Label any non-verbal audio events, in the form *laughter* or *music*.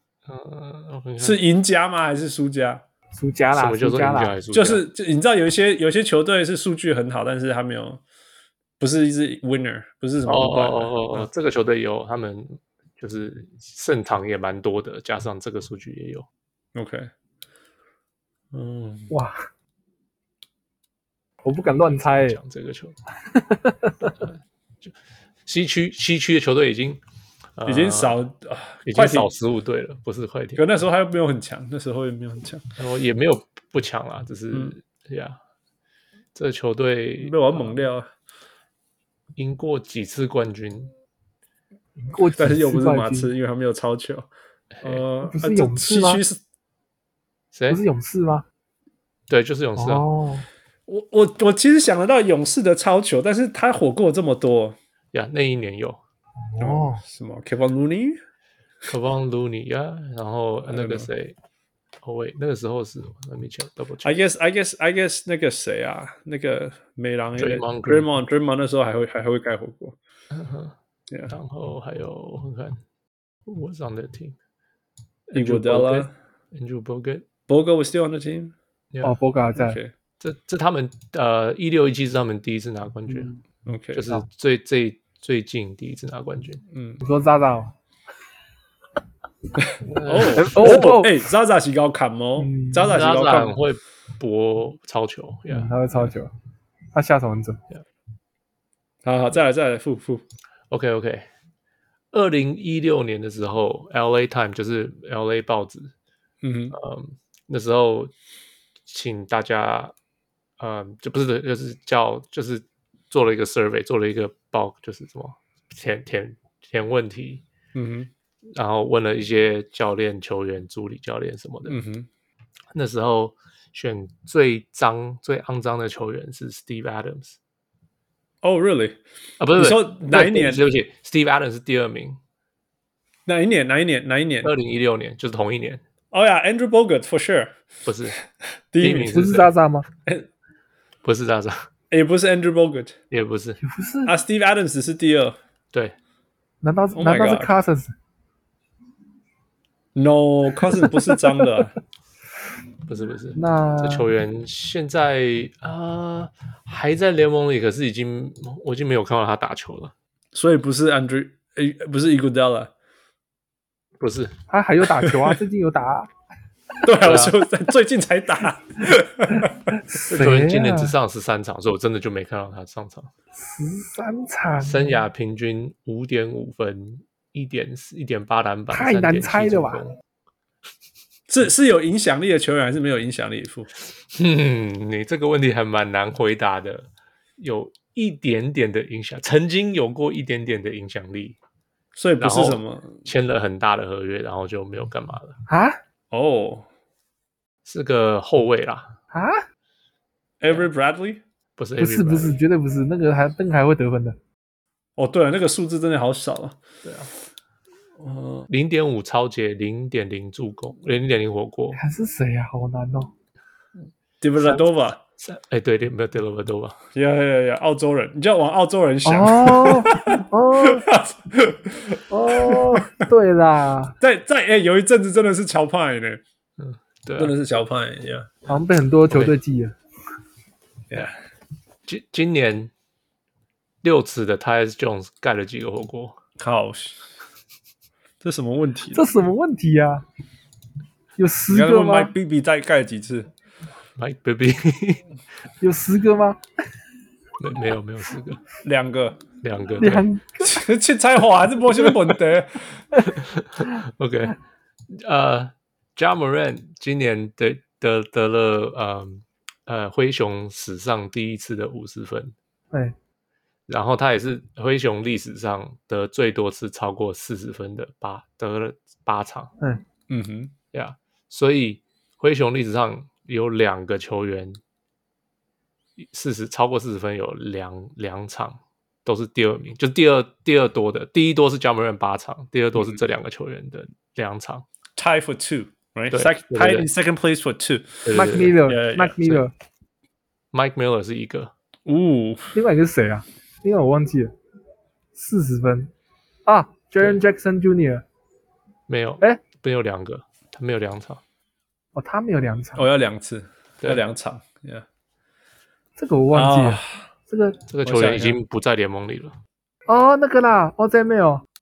呃，我看看是赢家吗？还是输家？输家什啦，么叫输做赢家家啦，还是输家？就是就你知道有一些有些球队是数据很好，但是他没有不是一支 winner，不是什哦么哦五百哦哦哦，这个球队有他们就是胜场也蛮多的，加上这个数据也有。 OK，嗯，哇，我不敢乱猜欸，讲这个球队， *laughs* 呃就西区西区的球队已经、呃已经少、啊，已快经艇少，十五队了，不是快艇可，那时候他又没有很强，那时候也没有很强，然后也没有不强啦，只是嗯呀、这个球队被我猛料啊，赢过几次冠军，过 *laughs* 但是又几不次是冠马军刺，因为他没有超球，呃， *laughs* 不是啊这勇士吗西区是谁不？是勇士啊吗？对，就是勇士啊。哦，我我我其实想得到勇士的超球，但是他火过这么多呀那一年有哦，什么 Kevin Looney Kevon Looney 呀，然后 I don't 那个 know 谁，哦喂，那个时候是 Let me check double check。 I guess I guess I guess 那个谁啊，那个美狼 Draymond d r a Green m o n d r a m o n 那时候还会还还会盖火锅，嗯哼对啊然后还有我看看，Who was on the team？ i g u Andrew o d a l Bogut a Andrew Bogut。 Boga was still on the team。啊哦，博格在 OK 这这他们呃一六一七是他们第一次拿冠嗯军， OK，就是最最最近第一次拿冠军。嗯你说渣渣哦，哦 *laughs* 哦哦哦哎，Zaza 是高砍哦嗯，Zaza 是拉高扎很砍，会搏超球嗯， ，Yeah。他会超球，他下手很准。好好再来再来复复 OK OK，二零一六年的时候，LA Time 就是 LA 报纸，嗯哼嗯，那时候请大家，嗯，就不是就是叫就是做了一个 survey，做了一个报，就是什么填填填问题，嗯然后问了一些教练、球员、助理教练什么哼的。嗯哼那时候选最脏、最肮脏的球员是 Steve Adams 哦，Really 啊，不是你不是说哪一年对不起对不起，Steve Adams 是第二名，哪一年哪一年哪一年？二零一六年就是同一年，哦呀，Andrew Bogut for sure，不是第一一名名是不是渣渣吗？不是这样子，也不是 Andrew Bogut 也不是，不是？啊，Steve Adams 只是第二对，难道是 Oh my 难道是 God Cousins？ ，No Cousin 不是脏的啊， *laughs* 不是不是，那这球员现在啊、呃还在联盟里，可是已经我已经没有看到他打球了。所以不是 Andrew，诶，不是 Iguodala。不是，他还有打球啊，最近有打啊、对啊，我说在最近才打，这谁球员今年啊只上十三场，所以我真的就没看到他上场。十三场，生涯平均五点五分，一点一点八篮板，太难猜了吧3.7助攻？是是有影响力的球员还是没有影响力？傅，嗯，你这个问题还蛮难回答的，有一点点的影响，曾经有过一点点的影响力，所以不是然后什么签了很大的合约，然后就没有干嘛了。啊哦是个后卫啦，啊！ ，Every Bradley。不是不是 everybody 不是，，绝对不是，那个还那个还会得分的，哦，对了，那个数字真的好少啊。对啊，呃，零点五超节，零点零助攻，零点零火锅，还是谁啊？好难哦！ d i v i d a d o v a 三哎对，没有对了，对吧？呀呀呀，澳洲人，你就要往澳洲人想。哦哦哦，对啦， *laughs* 在在哎，有一阵子真的是乔派呢，对啊真，的是乔派呀。好像被很多球队记了。今今年六尺的 t y s Jones 盖了几个火锅？靠，这什么问题？这什么问题啊？有十你刚个问 Mike 吗？ Bibby 再盖几次？来，baby， *laughs* 有十个吗？没没有没有四个，两个。 *laughs* 两个对两切才华还是波西本德？ OK，呃 j a m a r a n 今年得得得了呃呃灰熊史上第一次的五十分，哎，然后他也是灰熊历史上得最多次超过四十分的八得了八场嗯哼，呀所以灰熊历史上有两个球员四十超过四十分有两两场都是第二名，就第二第二多的，第一多是 j a m a r a n 八场，第二多是这两个球员的两场。 tie for two, right? 对 Sec- 对对 tie 对 in second place for two. 对对 Mike 对对 Yeah, yeah, Miller，Mike Miller， Mike Miller 是一个，呜，另外一个是谁啊？另外我忘记了，四十分啊，Jaren Jackson Jr. 没有，哎，没有两个，他没有两场，哦，他没有两场，我要两次，对要两场。Yeah. 这个我忘记了啊。这个这个我球员想已一下经不在联盟里了。哦，那个啦 o z m a i l